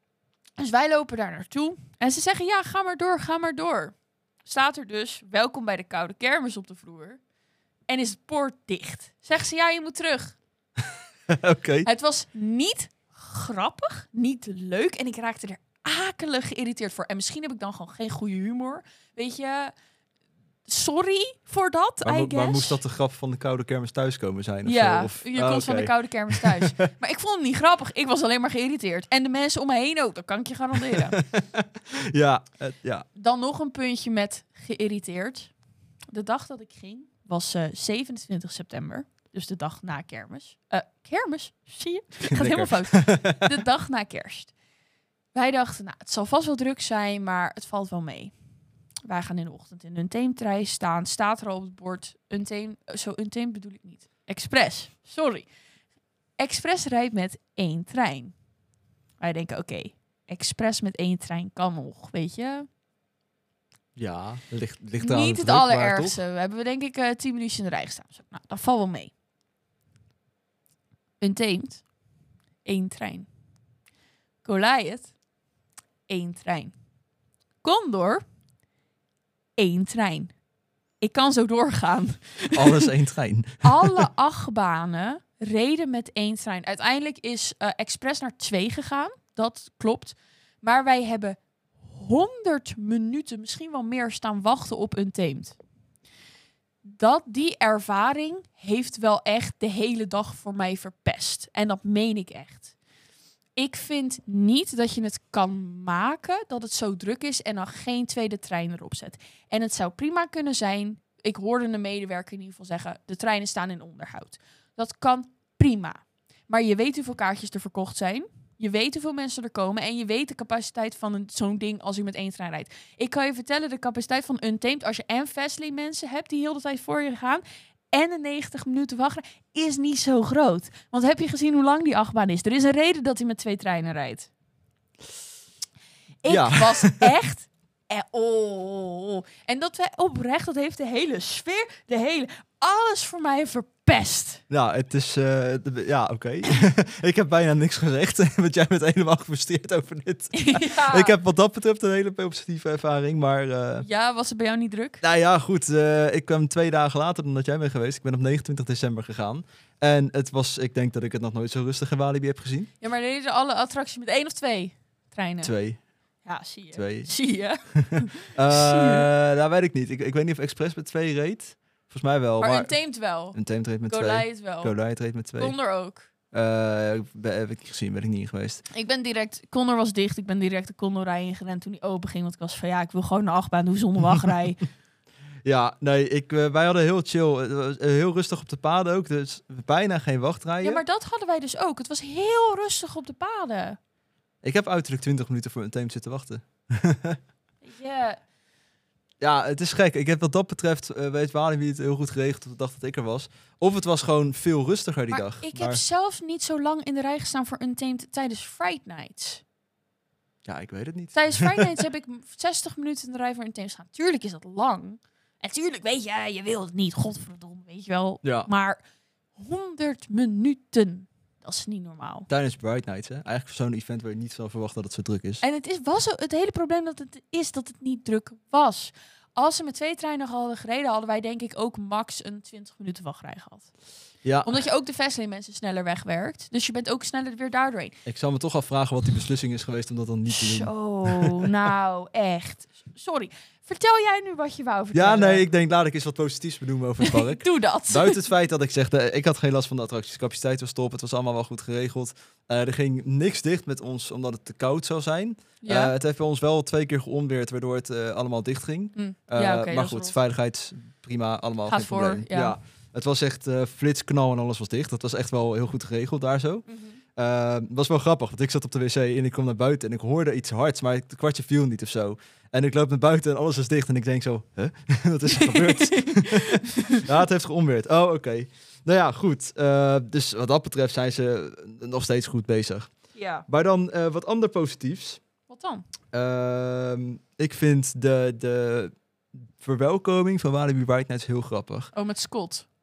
Dus wij lopen daar naartoe en ze zeggen, ja, ga maar door, ga maar door. Staat er dus, welkom bij de koude kermis op de vloer. En is het poort dicht. Zeggen ze, ja, je moet terug. Oké. Het was niet grappig, niet leuk en ik raakte er akelig geïrriteerd voor. En misschien heb ik dan gewoon geen goede humor. Weet je, sorry voor dat, Maar, I mo- guess. maar moest dat de grap van de koude kermis thuiskomen zijn? Of ja, zo? Of, je Ah, komt van de oké. koude kermis thuis. maar ik vond hem niet grappig. Ik was alleen maar geïrritererd. En de mensen om me heen ook, dat kan ik je garanderen. Ja, eh, ja. dan nog een puntje met geïrriteerd. De dag dat ik ging was eh, 27 september. Dus de dag na kermis. Eh, kermis, zie je? Gaat helemaal fout. De dag na kerst. Wij dachten, nou, het zal vast wel druk zijn, maar het valt wel mee. Wij gaan in de ochtend in een teemtrei staan. Staat er al op het bord een teem. Zo een teem bedoel ik niet. Express. Sorry. Express rijdt met één trein. Wij denken, oké, Express met één trein kan nog, weet je? Ja, ligt, ligt eraan Niet druk, het maar toch? allerergste. We hebben denk ik eh, 10 minuutjes in de rij gestaan. Zo, nou, dat valt wel mee. Een teemt. Eén trein. Goliath. Eén trein. Condor. Eén trein. Ik kan zo doorgaan. Alles één trein. Alle achtbanen reden met één trein. Uiteindelijk is eh Express naar twee gegaan. Dat klopt. Maar wij hebben 100 minuten, misschien wel meer, staan wachten op een teemt. Dat, die ervaring heeft wel echt de hele dag voor mij verpest. En dat meen ik echt. Ik vind niet dat je het kan maken dat het zo druk is en dan geen tweede trein erop zet. En het zou prima kunnen zijn, ik hoorde een medewerker in ieder geval zeggen, de treinen staan in onderhoud. Dat kan prima. Maar je weet hoeveel kaartjes er verkocht zijn. Je weet hoeveel mensen er komen en je weet de capaciteit van een- zo'n ding als u met één trein rijdt. Ik kan je vertellen, de capaciteit van Untamed, als je en Fastly mensen hebt die heel de tijd voor je gaan en de 90 minuten wachten, is niet zo groot. Want heb je gezien hoe lang die achtbaan is? Er is een reden dat hij met twee treinen rijdt. Ik Ja. was echt... eh, oh, oh, oh. En dat wij oprecht, dat heeft de hele sfeer, de hele, alles voor mij verpest. Nou, het is... eh, de- ja, oké. ik heb bijna niks gezegd, want jij bent helemaal gefrustreerd over dit. ja. Ik heb wat dat betreft een hele positieve ervaring, maar... eh, ja, was het bij jou niet druk? Nou ja, goed. eh, ik kwam twee dagen later dan dat jij bent geweest. Ik ben op 29 december gegaan. En het was, ik denk dat ik het nog nooit zo rustig in Walibi heb gezien. Ja, maar deden alle attracties met één of twee treinen? Twee. Ja, zie je. Twee. Zie je. Eh Zie dat weet ik niet. Ik, ik weet niet of Express met twee reed. Volgens mij wel. maar Oh, Maar, een teemt wel. een Teemt reed met Go twee. Light wel. Goliath reed met twee. Condor ook. Eh, ik ben- heb ik niet gezien, ben ik niet in geweest. Ik ben direct... Condor was dicht. Ik ben direct de Condorrij ingerend toen die open ging. Want ik was van, ja, ik wil gewoon een achtbaan doen zonder wachtrij. Ja, nee, ik, eh, wij hadden heel chill. Het was, eh, heel rustig op de paden ook. Dus bijna geen wachtrijen. ja, maar dat hadden wij dus ook. Het was heel rustig op de paden. Ik heb uiterlijk 20 minuten voor een Teemt zitten wachten. Ja. Ja, het is gek. Ik heb wat dat betreft, eh weet Walibi het heel goed geregeld op de dag dat ik er was. Of het was gewoon veel rustiger die Maar dag. ik heb Maar- zelf niet zo lang in de rij gestaan voor Untamed tijdens Fright Nights. Ja, ik weet het niet. Tijdens Friday Nights heb ik m- 60 minuten in de rij voor een team staan. Tuurlijk is dat lang. En tuurlijk, weet je, je wil het niet. Godverdomme, weet je wel. Ja. Maar 100 minuten, dat is niet normaal. Tijdens Bright Nights, hè. Eigenlijk zo'n event waar je niet van verwacht dat het zo druk is. En het, is, was, ook- het hele probleem dat het is dat het niet druk was. Als ze met twee treinen hadden gereden, hadden wij denk ik ook max een 20 minuten wachtrij gehad. Ja, Omdat je ook de Vestlane mensen sneller wegwerkt. Dus je bent ook sneller weer daar doorheen. ik zal me toch afvragen wat die beslissing is geweest om dat dan niet te doen. Zo, nou echt. Sorry. Vertel jij nu wat je wou vertellen. Ja, nee, ik denk laat ik eens wat positiefs benoemen over het park. Doe dat. Buiten het feit dat ik zeg, eh, ik had geen last van de attracties. De capaciteit was top, het was allemaal wel goed geregeld. Eh, er ging niks dicht met ons omdat het te koud zou zijn. Eh, het heeft bij ons wel twee keer geonweerd, waardoor het eh, allemaal dicht ging. Mm. Eh, ja, oké, maar dat is goed, rot. veiligheid, prima, allemaal Gaat geen voor, probleem. ja. Het was echt eh flits, knal en alles was dicht. Dat was echt wel heel goed geregeld daar zo. Mhm. Eh, Het was wel grappig, want ik zat op de wc en ik kwam naar buiten en ik hoorde iets hards, maar het kwartje viel niet of zo. En ik loop naar buiten en alles is dicht en ik denk zo, huh? wat is er gebeurd? ja, het heeft geonweerd. Oh, oké. Nou ja, goed. Eh, dus wat dat betreft zijn ze nog steeds goed bezig. Ja. Maar dan eh, wat ander positiefs. Wat dan? Ehm, ik vind de, de verwelkoming van Walibi White Nights heel grappig. Oh, met Scott.